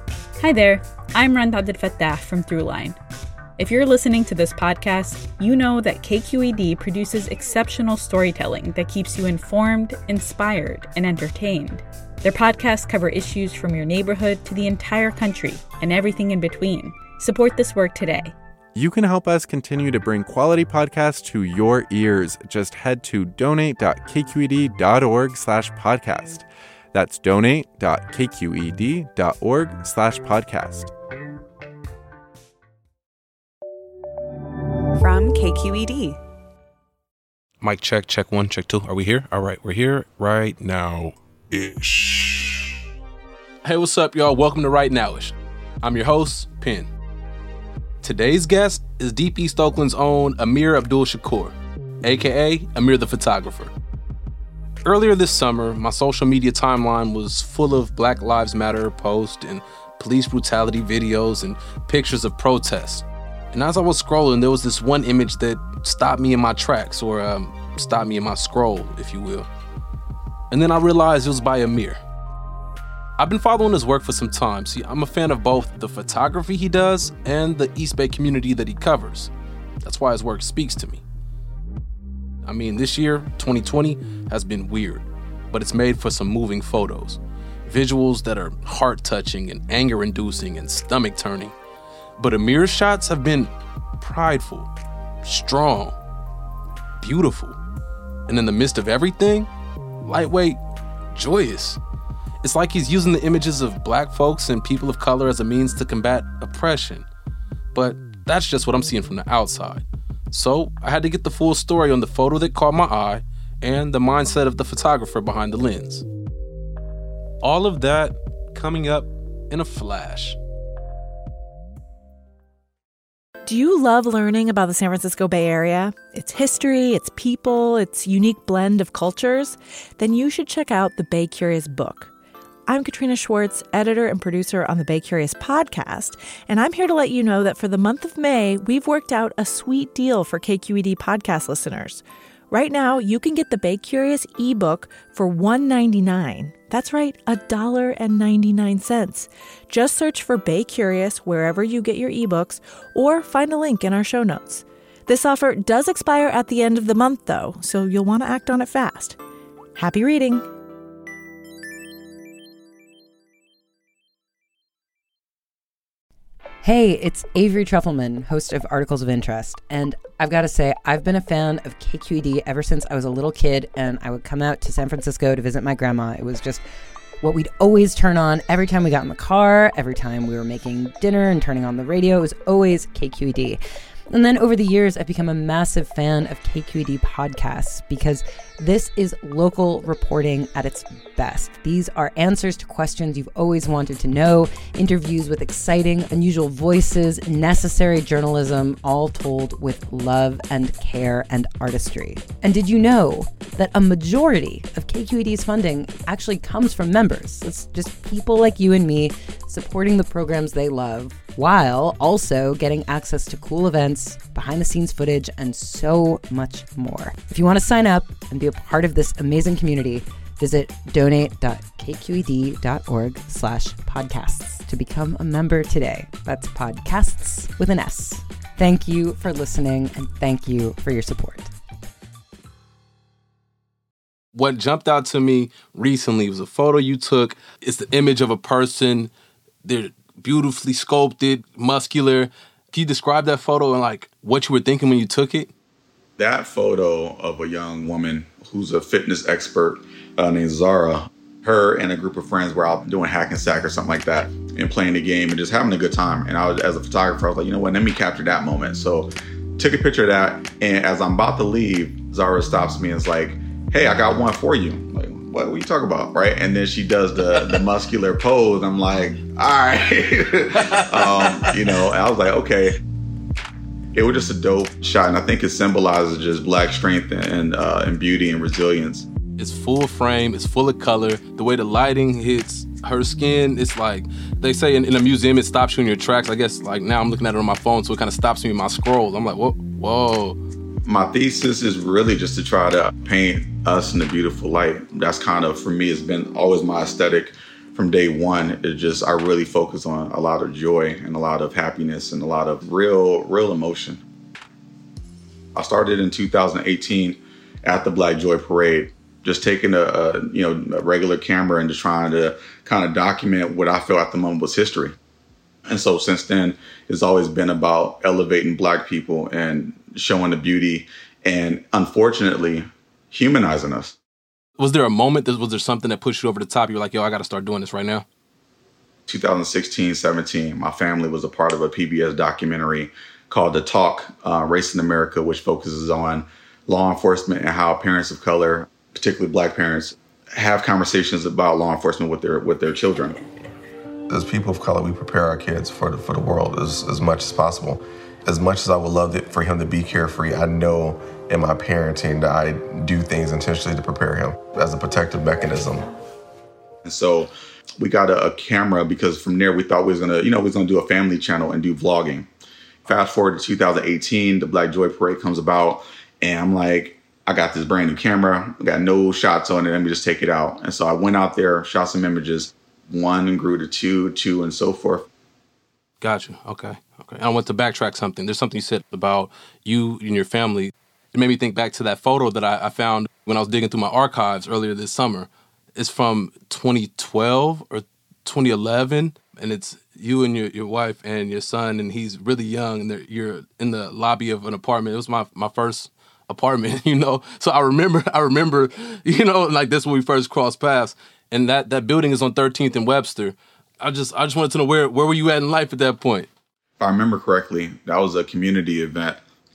Hi there, I'm Rund Abdelfatah from Throughline. If you're listening to this podcast, you know that KQED produces exceptional storytelling that keeps you informed, inspired, and entertained. Their podcasts cover issues from your neighborhood to the entire country and everything in between. Support this work today. You can help us continue to bring quality podcasts to your ears. Just head to donate.kqed.org slash podcast. That's donate.kqed.org slash podcast. From KQED. Mic check, check one, check two. Are we here? All right, we're here right now ish. Hey, what's up, y'all? Welcome to Right Nowish. I'm your host, Penn. Today's guest is Deep East Oakland's own Amir Abdul Shakur, aka Amir the Photographer. Earlier this summer, my social media timeline was full of Black Lives Matter posts and police brutality videos and pictures of protests. And as I was scrolling, there was this one image that stopped me in my tracks, or um, stopped me in my scroll, if you will. And then I realized it was by Amir. I've been following his work for some time. See, I'm a fan of both the photography he does and the East Bay community that he covers. That's why his work speaks to me. I mean, this year, 2020, has been weird, but it's made for some moving photos. Visuals that are heart touching and anger inducing and stomach turning. But Amir's shots have been prideful, strong, beautiful. And in the midst of everything, lightweight, joyous. It's like he's using the images of black folks and people of color as a means to combat oppression. But that's just what I'm seeing from the outside. So I had to get the full story on the photo that caught my eye and the mindset of the photographer behind the lens. All of that coming up in a flash. Do you love learning about the San Francisco Bay Area? Its history, its people, its unique blend of cultures? Then you should check out the Bay Curious book. I'm Katrina Schwartz, editor and producer on the Bay Curious podcast, and I'm here to let you know that for the month of May, we've worked out a sweet deal for KQED podcast listeners. Right now, you can get the Bay Curious ebook for $1.99. That's right, $1.99. Just search for Bay Curious wherever you get your ebooks or find a link in our show notes. This offer does expire at the end of the month, though, so you'll want to act on it fast. Happy reading! Hey, it's Avery Trufelman, host of Articles of Interest. And I've got to say, I've been a fan of KQED ever since I was a little kid and I would come out to San Francisco to visit my grandma. It was just what we'd always turn on every time we got in the car, every time we were making dinner and turning on the radio. It was always KQED. And then over the years, I've become a massive fan of KQED podcasts because this is local reporting at its best. These are answers to questions you've always wanted to know, interviews with exciting, unusual voices, necessary journalism, all told with love and care and artistry. And did you know that a majority of KQED's funding actually comes from members? It's just people like you and me supporting the programs they love while also getting access to cool events, behind the scenes footage, and so much more. If you want to sign up and be a part of this amazing community, visit donate.kqed.org slash podcasts to become a member today. That's podcasts with an S. Thank you for listening and thank you for your support. What jumped out to me recently was a photo you took. It's the image of a person. They're beautifully sculpted, muscular. Can you describe that photo and like what you were thinking when you took it? That photo of a young woman who's a fitness expert uh, named Zara, her and a group of friends were out doing hack and sack or something like that and playing the game and just having a good time. And I was, as a photographer, I was like, you know what, let me capture that moment. So took a picture of that. And as I'm about to leave, Zara stops me and is like, hey, I got one for you. I'm like, what, what are you talking about? Right. And then she does the, the muscular pose. I'm like, all right. um, you know, I was like, okay. It was just a dope shot. And I think it symbolizes just black strength and, uh, and beauty and resilience. It's full frame, it's full of color. The way the lighting hits her skin, it's like they say in, in a museum it stops you in your tracks. I guess like now I'm looking at it on my phone, so it kind of stops me in my scroll. I'm like, whoa, whoa. My thesis is really just to try to paint us in a beautiful light. That's kind of for me it's been always my aesthetic from day one. It just I really focus on a lot of joy and a lot of happiness and a lot of real real emotion. I started in 2018 at the Black Joy Parade, just taking a, a you know a regular camera and just trying to kind of document what I felt at the moment was history. And so since then, it's always been about elevating Black people and showing the beauty and unfortunately humanizing us. Was there a moment that was there something that pushed you over the top? You're like, yo, I got to start doing this right now. 2016, 17, my family was a part of a PBS documentary called The Talk uh, Race in America, which focuses on law enforcement and how parents of color, particularly black parents, have conversations about law enforcement with their with their children. As people of color, we prepare our kids for the, for the world as, as much as possible. As much as I would love it for him to be carefree, I know in my parenting that I do things intentionally to prepare him as a protective mechanism. And so we got a, a camera because from there we thought we was gonna, you know, we was gonna do a family channel and do vlogging. Fast forward to 2018, the Black Joy Parade comes about, and I'm like, I got this brand new camera, I got no shots on it, let me just take it out. And so I went out there, shot some images, one grew to two, two, and so forth. Gotcha. Okay. Okay. I want to backtrack something. There's something you said about you and your family. It made me think back to that photo that I, I found when I was digging through my archives earlier this summer. It's from 2012 or 2011, and it's you and your, your wife and your son, and he's really young, and you're in the lobby of an apartment. It was my my first apartment, you know. So I remember, I remember, you know, like this when we first crossed paths, and that that building is on 13th and Webster. I just I just wanted to know where where were you at in life at that point? If I remember correctly, that was a community event.